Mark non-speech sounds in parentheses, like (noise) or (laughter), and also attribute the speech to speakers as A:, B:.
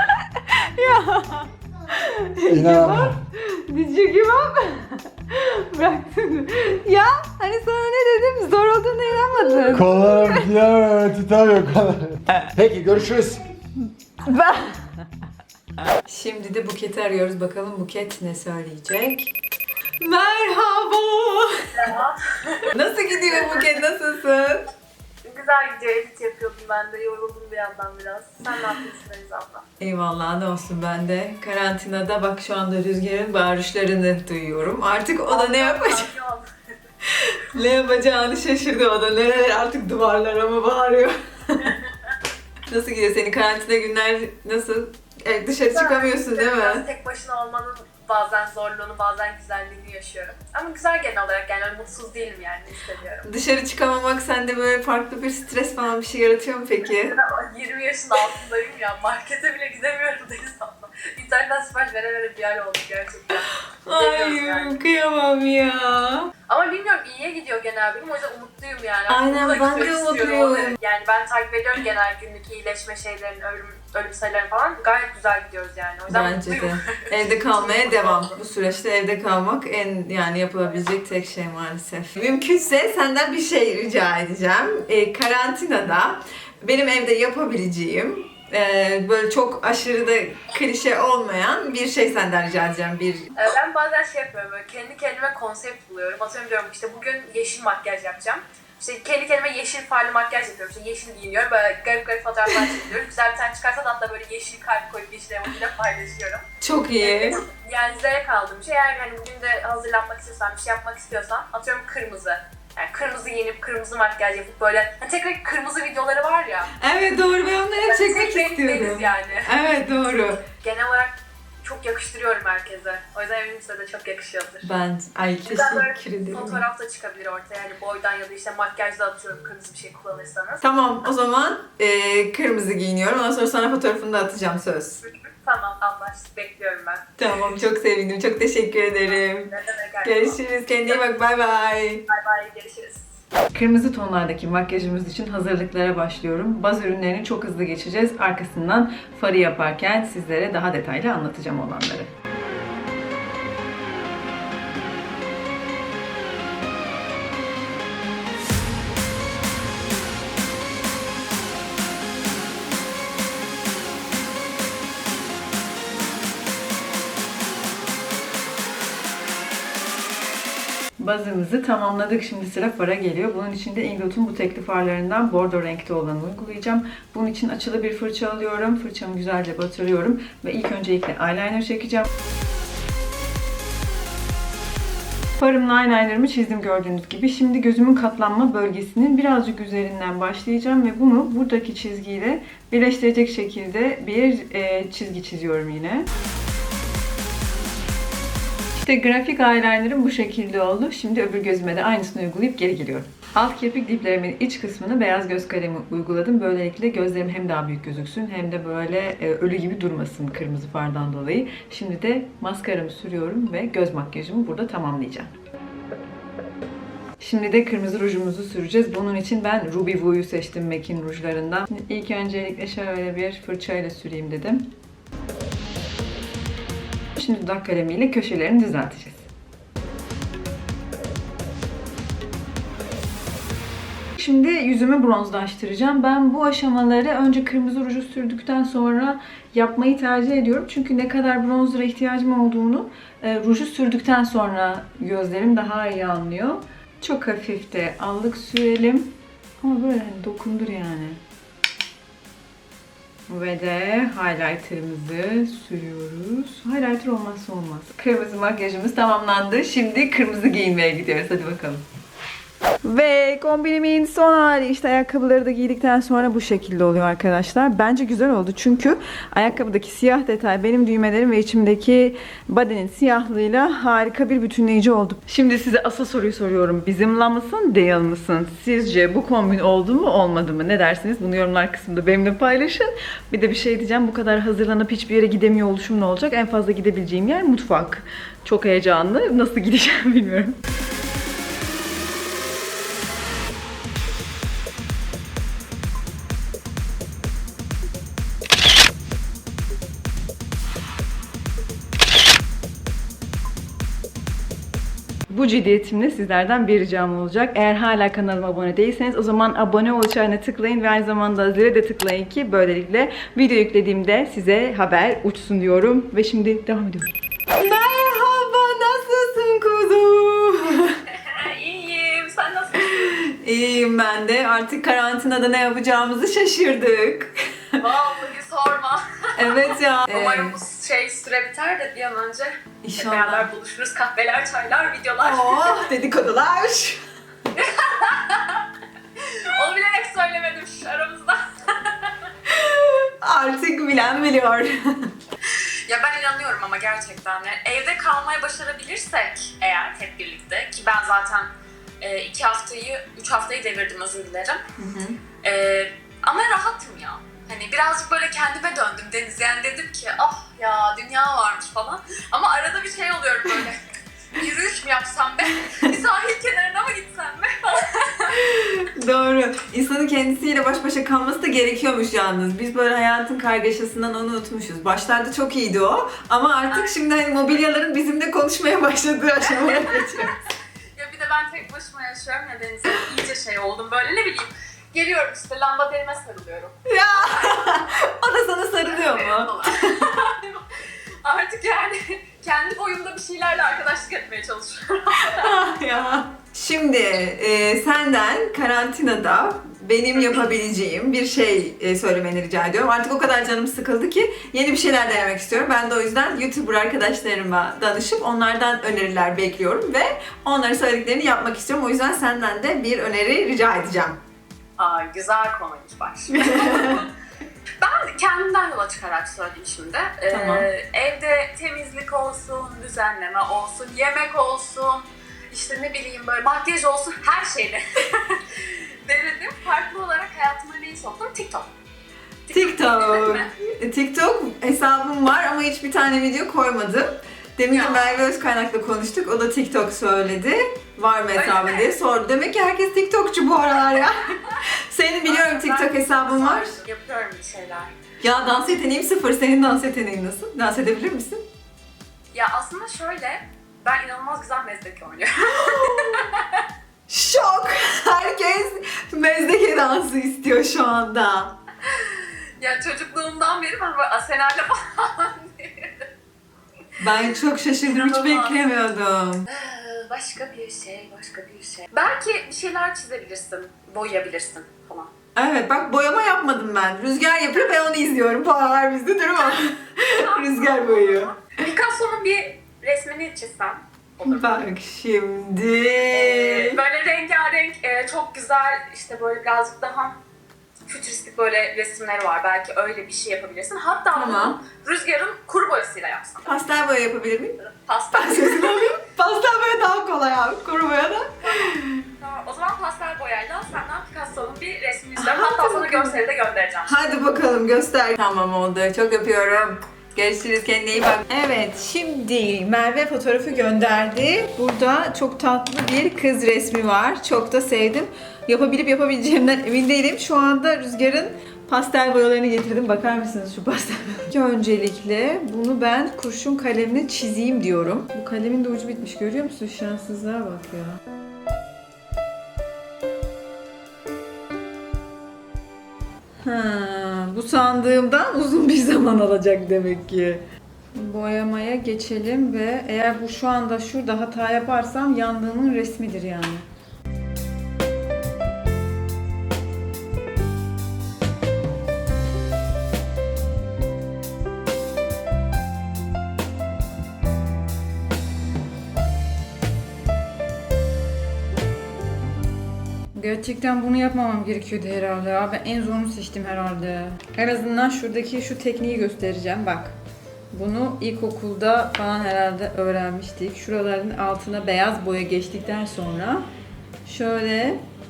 A: ya
B: İnanamıyorum.
A: did you give up? Bıraktın. Ya hani sana ne dedim zor olduğuna inanmadın.
B: Kollarım diğer tutamıyor kollarım. Peki görüşürüz.
A: Ben... Şimdi de Buket'i arıyoruz. Bakalım Buket ne söyleyecek? Merhaba. Nasıl gidiyor Buket? Nasılsın?
C: Güzel gidiyor. Edit yapıyordum ben de. Yoruldum bir yandan biraz. Sen ne yapıyorsun Deniz abla?
A: Eyvallah ne olsun ben de. Karantinada bak şu anda Rüzgar'ın bağırışlarını duyuyorum. Artık o da ne yapacak? (laughs) Ne yapacağını şaşırdı o da. Neler artık duvarlara mı bağırıyor? (laughs) nasıl gidiyor senin karantina günler nasıl? Evet, dışarı çıkamıyorsun değil mi?
C: Tek başına olmanın bazen zorluğunu, bazen güzelliğini yaşıyorum. Ama güzel genel olarak yani mutsuz değilim yani hissediyorum.
A: Dışarı çıkamamak sende böyle farklı bir stres falan bir şey yaratıyor mu peki? (laughs)
C: Ben 20 yaşın altındayım ya. Markete bile gidemiyorum abla. İnternetten sipariş vere vere bir yer olduk gerçekten. Gidemiyorum yani.
A: Ay kıyamam ya.
C: Ama bilmiyorum iyiye gidiyor genel benim o yüzden umutluyum yani.
A: Aynen, ben de umutluyum.
C: Yani ben takip ediyorum genel günlük iyileşme şeylerini, ölüm, ölüm sayılarını falan. Gayet güzel gidiyoruz yani. O yüzden
A: Bence de.
C: mutluyum. (laughs)
A: Evde kalmaya devam. Bu süreçte evde kalmak en yani yapılabilecek tek şey maalesef. Mümkünse senden bir şey rica edeceğim. Ee, karantinada benim evde yapabileceğim e, böyle çok aşırı da klişe olmayan bir şey senden rica edeceğim. Bir
C: Ee, Ben bazen şey yapıyorum böyle kendi kendime konsept buluyorum. Atıyorum diyorum işte bugün yeşil makyaj yapacağım. İşte kendi kendime yeşil farlı makyaj yapıyorum. İşte yeşil giyiniyorum. Böyle garip garip fotoğraflar çekiyorum. Güzel bir tane çıkarsa da hatta böyle yeşil kalp koyup yeşil emojiyle paylaşıyorum.
A: çok iyi.
C: Yani zevk aldığım şey eğer hani bugün de hazırlanmak istiyorsan, bir şey yapmak istiyorsan atıyorum kırmızı. Yani kırmızı giyinip kırmızı makyaj yapıp böyle hani tekrar kırmızı videoları var ya.
A: Evet doğru ben onları hep çekmek istiyorum.
C: yani.
A: Evet doğru.
C: Genel olarak çok yakıştırıyorum herkese. O yüzden eminim size de çok yakışıyordur.
A: Ben ay teşekkür ederim.
C: fotoğraf da çıkabilir ortaya. Yani boydan ya da işte makyajda atıyorum kırmızı bir şey kullanırsanız.
A: Tamam o zaman e, kırmızı giyiniyorum. Ondan sonra sana fotoğrafını da atacağım söz.
C: Tamam anlaştık. Bekliyorum ben.
A: Tamam çok sevindim. Çok teşekkür ederim.
C: Ne demek.
A: Görüşürüz. Kendine iyi bak. Bay bay.
C: Bay bay görüşürüz.
A: Kırmızı tonlardaki makyajımız için hazırlıklara başlıyorum. Baz ürünlerini çok hızlı geçeceğiz. Arkasından farı yaparken sizlere daha detaylı anlatacağım olanları. Bazımızı tamamladık. Şimdi sıra fara geliyor. Bunun için de Ingot'un bu tekli farlarından bordo renkte olanı uygulayacağım. Bunun için açılı bir fırça alıyorum. Fırçamı güzelce batırıyorum. Ve ilk öncelikle eyeliner çekeceğim. Farımla eyelinerımı çizdim gördüğünüz gibi. Şimdi gözümün katlanma bölgesinin birazcık üzerinden başlayacağım ve bunu buradaki çizgiyle birleştirecek şekilde bir e, çizgi çiziyorum yine. İşte grafik eyelinerım bu şekilde oldu. Şimdi öbür gözüme de aynısını uygulayıp geri geliyorum. Alt kirpik diplerimin iç kısmını beyaz göz kalemi uyguladım. Böylelikle gözlerim hem daha büyük gözüksün hem de böyle e, ölü gibi durmasın kırmızı fardan dolayı. Şimdi de maskaramı sürüyorum ve göz makyajımı burada tamamlayacağım. Şimdi de kırmızı rujumuzu süreceğiz. Bunun için ben Ruby Woo'yu seçtim MAC'in rujlarından. Şimdi ilk öncelikle şöyle bir fırçayla süreyim dedim. Şimdi dudak kalemiyle köşelerini düzelteceğiz. Şimdi yüzümü bronzlaştıracağım. Ben bu aşamaları önce kırmızı ruju sürdükten sonra yapmayı tercih ediyorum. Çünkü ne kadar bronzera ihtiyacım olduğunu e, ruju sürdükten sonra gözlerim daha iyi anlıyor. Çok hafif de allık sürelim. Ama böyle hani dokundur yani. Ve de highlighter'ımızı sürüyoruz. Highlighter olmazsa olmaz. Kırmızı makyajımız tamamlandı. Şimdi kırmızı giyinmeye gidiyoruz. Hadi bakalım. Ve kombinimin son hali işte ayakkabıları da giydikten sonra bu şekilde oluyor arkadaşlar. Bence güzel oldu çünkü ayakkabıdaki siyah detay benim düğmelerim ve içimdeki body'nin siyahlığıyla harika bir bütünleyici oldu. Şimdi size asıl soruyu soruyorum. Bizimla mısın, değil misin? Sizce bu kombin oldu mu, olmadı mı? Ne dersiniz? Bunu yorumlar kısmında benimle paylaşın. Bir de bir şey diyeceğim. Bu kadar hazırlanıp hiçbir yere gidemiyor oluşum ne olacak? En fazla gidebileceğim yer mutfak. Çok heyecanlı. Nasıl gideceğim (laughs) bilmiyorum. Bu ciddiyetimle sizlerden bir ricam olacak. Eğer hala kanalıma abone değilseniz o zaman abone ol işaretine tıklayın ve aynı zamanda zile de tıklayın ki böylelikle video yüklediğimde size haber uçsun diyorum. Ve şimdi devam ediyorum. Merhaba, nasılsın kuzum? (laughs)
C: İyiyim. Sen nasılsın?
A: İyiyim ben de. Artık karantinada ne yapacağımızı şaşırdık.
C: Vallahi.
A: Evet ya.
C: Umarım
A: Ee,
C: bu şey süre biter de bir an önce hep
A: İnşallah.
C: beraber buluşuruz. Kahveler, çaylar, videolar.
A: Oh, (laughs) dedikodular.
C: Onu bilerek söylemedim şu aramızda.
A: Artık bilen biliyor.
C: Ya ben inanıyorum ama gerçekten. Yani evde kalmaya başarabilirsek eğer hep birlikte ki ben zaten e, iki haftayı, üç haftayı devirdim özür dilerim. E, ama rahatım ya. Hani birazcık böyle kendime döndüm Deniz. Yani dedim ki ah ya dünya varmış falan. Ama arada bir şey oluyorum böyle. (laughs) Yürüyüş mü yapsam be? Bir sahil kenarına mı gitsem be? (laughs)
A: Doğru. İnsanın kendisiyle baş başa kalması da gerekiyormuş yalnız. Biz böyle hayatın kargaşasından onu unutmuşuz. Başlarda çok iyiydi o. Ama artık şimdi hani mobilyaların bizimle konuşmaya başladığı aşamaya geçiyoruz. (laughs)
C: Ya bir de ben tek başıma yaşıyorum ya Deniz. İyice şey oldum böyle ne bileyim. Geliyorum işte lamba derime sarılıyorum.
A: ya (laughs) o da sana sarılıyor mu? (laughs)
C: Artık yani kendi boyumda bir şeylerle arkadaşlık etmeye çalışıyorum. (laughs)
A: Ya. Şimdi e, senden karantinada benim yapabileceğim bir şey e, söylemeni rica ediyorum. Artık o kadar canım sıkıldı ki yeni bir şeyler denemek istiyorum. Ben de o yüzden YouTuber arkadaşlarıma danışıp onlardan öneriler bekliyorum ve onların söylediklerini yapmak istiyorum. O yüzden senden de bir öneri rica edeceğim.
C: Aa güzel konuymuş baş. (laughs) Ben kendimden yola çıkarak söyleyeyim şimdi. Ee,
A: Tamam.
C: Evde temizlik olsun, düzenleme olsun, yemek olsun, işte ne bileyim böyle makyaj olsun her şeyde. (laughs) Denedim. Farklı olarak hayatıma neyi soktum? TikTok.
A: TikTok.
C: mi?
A: E, TikTok hesabım var ama hiçbir tane video koymadım. Demin de
C: Ya.
A: Merve Özkaynak'la konuştuk. O da TikTok söyledi. Var mı
C: Öyle
A: hesabı
C: mi?
A: diye sordu. Demek ki herkes TikTokçu bu aralar ya. (laughs) Senin biliyorum TikTok hesabın var.
C: Yapıyorum bir şeyler.
A: Ya dans yeteneğim sıfır. Senin dans yeteneğin nasıl? Dans edebilir misin?
C: Ya aslında şöyle, ben inanılmaz güzel mezdeke oynuyorum. (laughs)
A: Şok! Herkes mezdeke dansı istiyor şu anda.
C: ya çocukluğumdan beri ben böyle Asena'yla falan
A: Ben çok şaşırdım. Hiç beklemiyordum.
C: Ee, Başka bir şey, başka bir şey. Belki bir şeyler çizebilirsin, boyayabilirsin falan.
A: Evet bak boyama yapmadım ben. Rüzgar yapıyor ben onu izliyorum. Bu aralar bizde mi? (laughs) (laughs) Rüzgar boyuyor.
C: Picasso'nun bir resmini çizsem olur?
A: Bak şimdi.
C: Ee, böyle rengarenk, e, çok güzel, işte böyle birazcık daha fütüristik böyle resimleri var. Belki öyle bir şey yapabilirsin. Hatta
A: Tamam.
C: bunu rüzgarın kuru boyasıyla yapsam.
A: Pastel boya yapabilir miyim?
C: Pastel. (laughs)
A: Alayım. Pastel boya daha kolay abi. Kuru boya da.
C: Tamam, o zaman pastel boyayla senden Picasso'nun bir resmini istiyorum.
A: Hadi
C: Hatta sana
A: bakalım.
C: görseli de göndereceğim.
A: Hadi bakalım göster. Tamam oldu. Çok öpüyorum. Görüşürüz kendine iyi bak. Evet şimdi Merve fotoğrafı gönderdi. Burada çok tatlı bir kız resmi var. Çok da sevdim. Yapabilip yapabileceğimden emin değilim. Şu anda Rüzgar'ın pastel boyalarını getirdim. Bakar mısınız şu pastel? (laughs) Öncelikle bunu ben kurşun kalemle çizeyim diyorum. Bu kalemin de ucu bitmiş. Görüyor musun? Şanssızlığa bak ya. Ha, bu sandığımdan uzun bir (laughs) zaman alacak demek ki. Boyamaya geçelim ve eğer bu şu anda şurada hata yaparsam yandığımın resmidir yani. Gerçekten bunu yapmamam gerekiyordu herhalde ya. Ben en zorunu seçtim herhalde. En azından şuradaki şu tekniği göstereceğim. Bak. Bunu ilkokulda falan herhalde öğrenmiştik. Şuraların altına beyaz boya geçtikten sonra şöyle